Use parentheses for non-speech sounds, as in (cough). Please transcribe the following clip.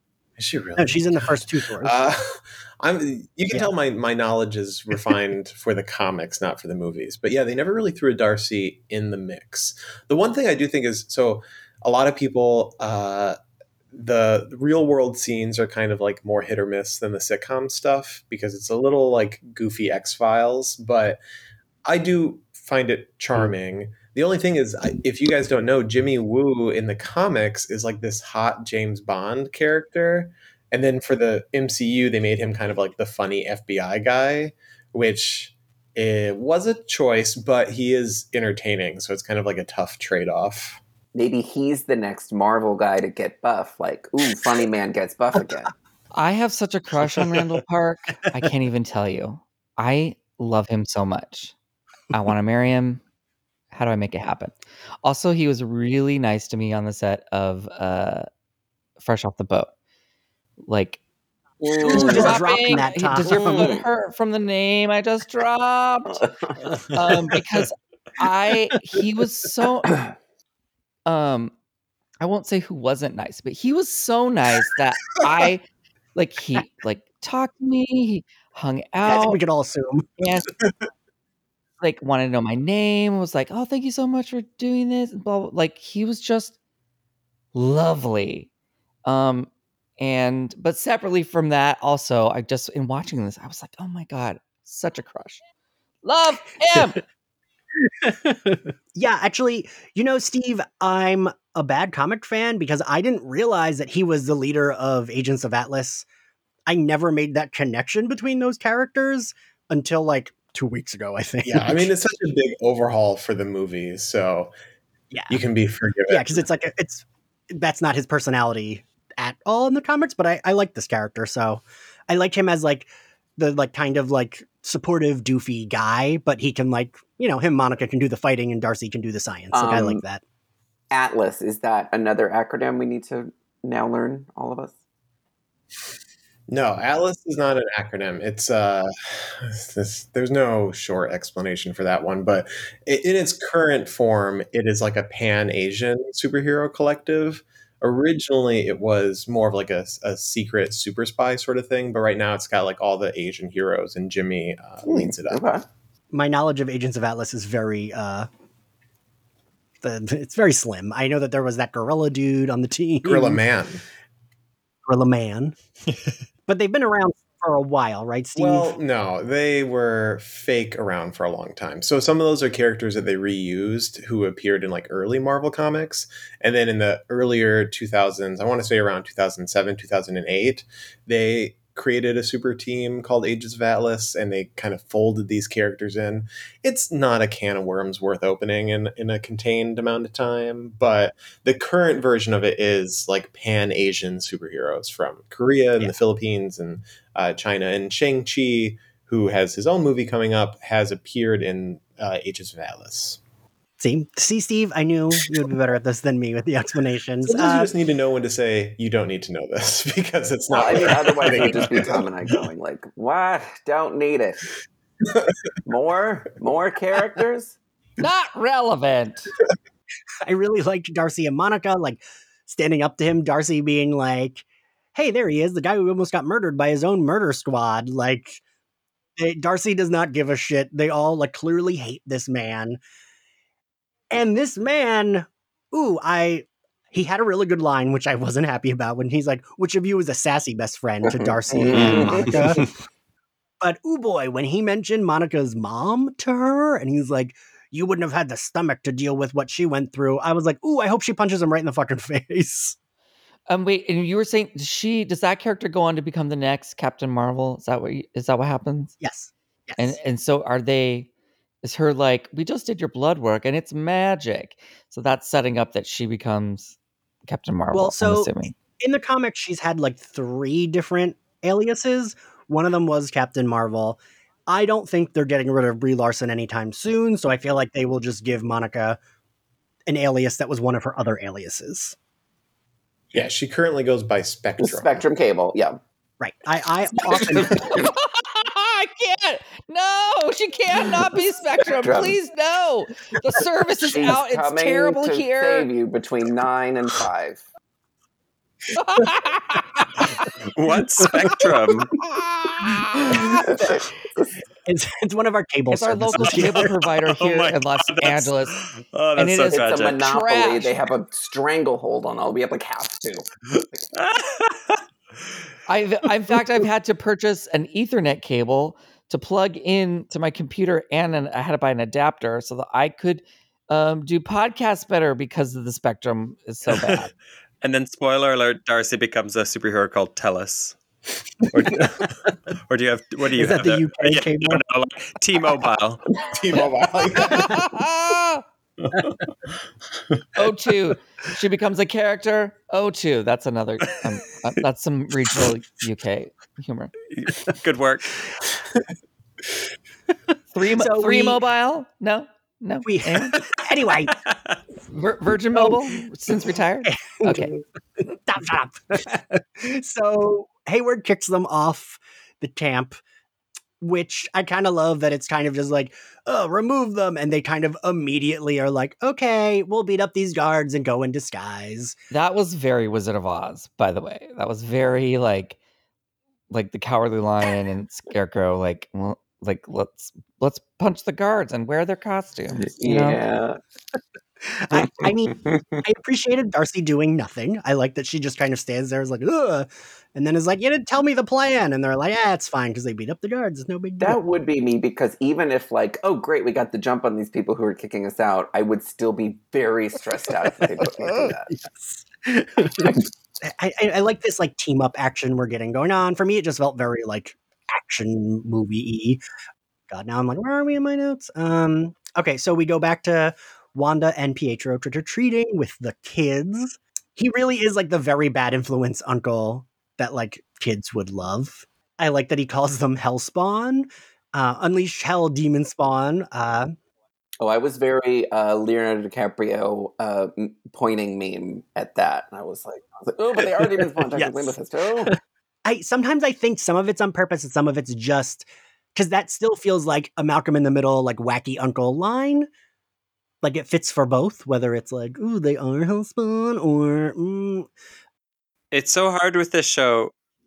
Is she really? no, she's in the (laughs) first two Thors. Uh, I'm. You can Yeah. tell my my knowledge is (laughs) refined for the comics, not for the movies. But yeah, they never really threw a Darcy in the mix. The one thing I do think is so. A lot of people, uh, the real world scenes are kind of like more hit or miss than the sitcom stuff because it's a little like goofy X Files. But I do find it charming. The only thing is, if you guys don't know, Jimmy Woo in the comics is like this hot James Bond character. And then for the MCU, they made him kind of like the funny FBI guy, which it was a choice, but he is entertaining. So it's kind of like a tough trade off. Maybe he's the next Marvel guy to get buff. Like, ooh, funny man gets buff again. (laughs) I have such a crush on Randall (laughs) Park. I can't even tell you. I love him so much. I want to marry him. How do I make it happen? Also, he was really nice to me on the set of uh, Fresh Off the Boat. Like, Ooh, Ooh, just dropping that top. Does your foot hurt from the name I just dropped? um, because I he was so (coughs) um I won't say who wasn't nice, but he was so nice that I like he like talked to me, he hung I think out, we could all assume. and like wanted to know my name, was like, "Oh, thank you so much for doing this." Blah, blah. Like he was just lovely. Um and but separately from that also, I just in watching this, I was like, "Oh my god, such a crush." Love him. (laughs) yeah, actually, you know, Steve, I'm a bad comic fan because I didn't realize that he was the leader of Agents of Atlas. I never made that connection between those characters until like two weeks ago, I think. Yeah, I mean, it's such a (laughs) big overhaul for the movie. So Yeah. you can be forgiven. yeah, because it's like a- it's that's not his personality at all in the comics, but I, I like this character, so I like him as like the like kind of like supportive, doofy guy, but he can like you know him, Monica can do the fighting, and Darcy can do the science. Like I like Um, that. Atlas is that another acronym we need to now learn, all of us? No, Atlas is not an acronym. It's uh, this, there's no short explanation for that one, but i in its current form, it is like a pan Asian superhero collective. Originally, it was more of like a, a secret super spy sort of thing, but right now it's got like all the Asian heroes, and Jimmy uh, leads it up. Okay. My knowledge of Agents of Atlas is very uh, the, it's very slim. I know that there was that gorilla dude on the team, Gorilla Man. Gorilla Man, (laughs) but they've been around for a while, right, Steve? Well, no, they were fake around for a long time. So some of those are characters that they reused who appeared in like early Marvel comics. And then in the earlier 2000s, I want to say around 2007, 2008, they created a super team called Agents of Atlas and they kind of folded these characters in. It's not a can of worms worth opening in, in a contained amount of time, but the current version of it is like pan Asian superheroes from Korea and Yeah. the Philippines and uh, China. And Shang-Chi, who has his own movie coming up, has appeared in uh, Agents of Atlas. See, see, Steve, I knew you would be better at this than me with the explanations. Sometimes you Uh, just need to know when to say you don't need to know this (laughs) because it's Well, not. I mean, worth otherwise it getting would just be into. Tom and I going like, "What? Don't need it. More, more characters." Not relevant. (laughs) I really liked Darcy and Monica, like standing up to him, Darcy being like, hey, there he is, the guy who almost got murdered by his own murder squad. Like, they, Darcy does not give a shit. They all like clearly hate this man. And this man, ooh, I he had a really good line, which I wasn't happy about when he's like, which of you is a sassy best friend to Darcy and Monica? (laughs) But ooh boy, when he mentioned Monica's mom to her, and he's like, you wouldn't have had the stomach to deal with what she went through. I was like, ooh, I hope she punches him right in the fucking (laughs) face. Um, wait, and you were saying does she does that character go on to become the next Captain Marvel? Is that what you, is that what happens? Yes. Yes. And and so are they? Is her like we just did your blood work and it's magic? So that's setting up that she becomes Captain Marvel. Well, I'm so- assuming. in the comics, she's had like three different aliases. One of them was Captain Marvel. I don't think they're getting rid of Brie Larson anytime soon, so I feel like they will just give Monica an alias that was one of her other aliases. Yeah, she currently goes by Spectrum. Spectrum cable, yeah. Right. I, I (laughs) often I can't. No, she can't be (laughs) Spectrum. Spectrum. Please, no. The service is She's out. It's coming terrible to here. save you between nine and five. (laughs) what spectrum? (laughs) it's, it's one of our cable it's our local here. cable provider Oh here my in Los God, that's- Angeles. Oh, And it so is- It's a tragic. monopoly. Trash. They have a stranglehold on all. We have like half to. I've, in fact, I've had to purchase an Ethernet cable to plug in to my computer, and an, I had to buy an adapter so that I could um, do podcasts better because of the spectrum is so bad. (laughs) and then, spoiler alert: Darcy becomes a superhero called Telus. Or, (laughs) or do you have? What do you Is that have? the there? UK (laughs) Yeah, cable? no, no, like T-Mobile. T-Mobile. O2. She becomes a character. O2. That's another. Um, uh, that's some regional UK humor. Good work. Three, mo- So three we- mobile? No, no. We, (laughs) anyway, Vir- Virgin Mobile since retired. (laughs) Okay. stop, stop. (laughs) so Hayward kicks them off the camp, which I kind of love that it's kind of just like, oh, remove them. And they kind of immediately are like, okay, we'll beat up these guards and go in disguise. That was very Wizard of Oz, by the way. That was very like like the cowardly lion and scarecrow like well like let's let's punch the guards and wear their costumes. You know? yeah. (laughs) I, I mean, (laughs) I appreciated Darcy doing nothing. I like that she just kind of stands there, is like, ugh, and then is like, you didn't tell me the plan. And they're like, yeah, it's fine because they beat up the guards. It's no big deal. That would be me because even if like, oh great, we got the jump on these people who are kicking us out, I would still be very stressed out if they put me through that. Yes. (laughs) I, I, I like this like team up action we're getting going on. For me, it just felt very like action movie God, now I'm like, where are we in my notes? Um, okay, so we go back to Wanda and Pietro trick or treating with the kids. He really is like the very bad influence uncle that like kids would love. I like that he calls them Hellspawn. Uh, Unleash Hell Demon Spawn. Uh, Oh, I was very uh, Leonardo DiCaprio uh, m- pointing meme at that, and I was like, I was like "Oh, but they are demon spawn (laughs) technically, Yes. Mephisto." (laughs) I sometimes I think some of it's on purpose and some of it's just because that still feels like a Malcolm in the Middle, like wacky uncle line. Like it fits for both, whether it's like, ooh, they are Hellspawn, or mm, It's so hard with this show.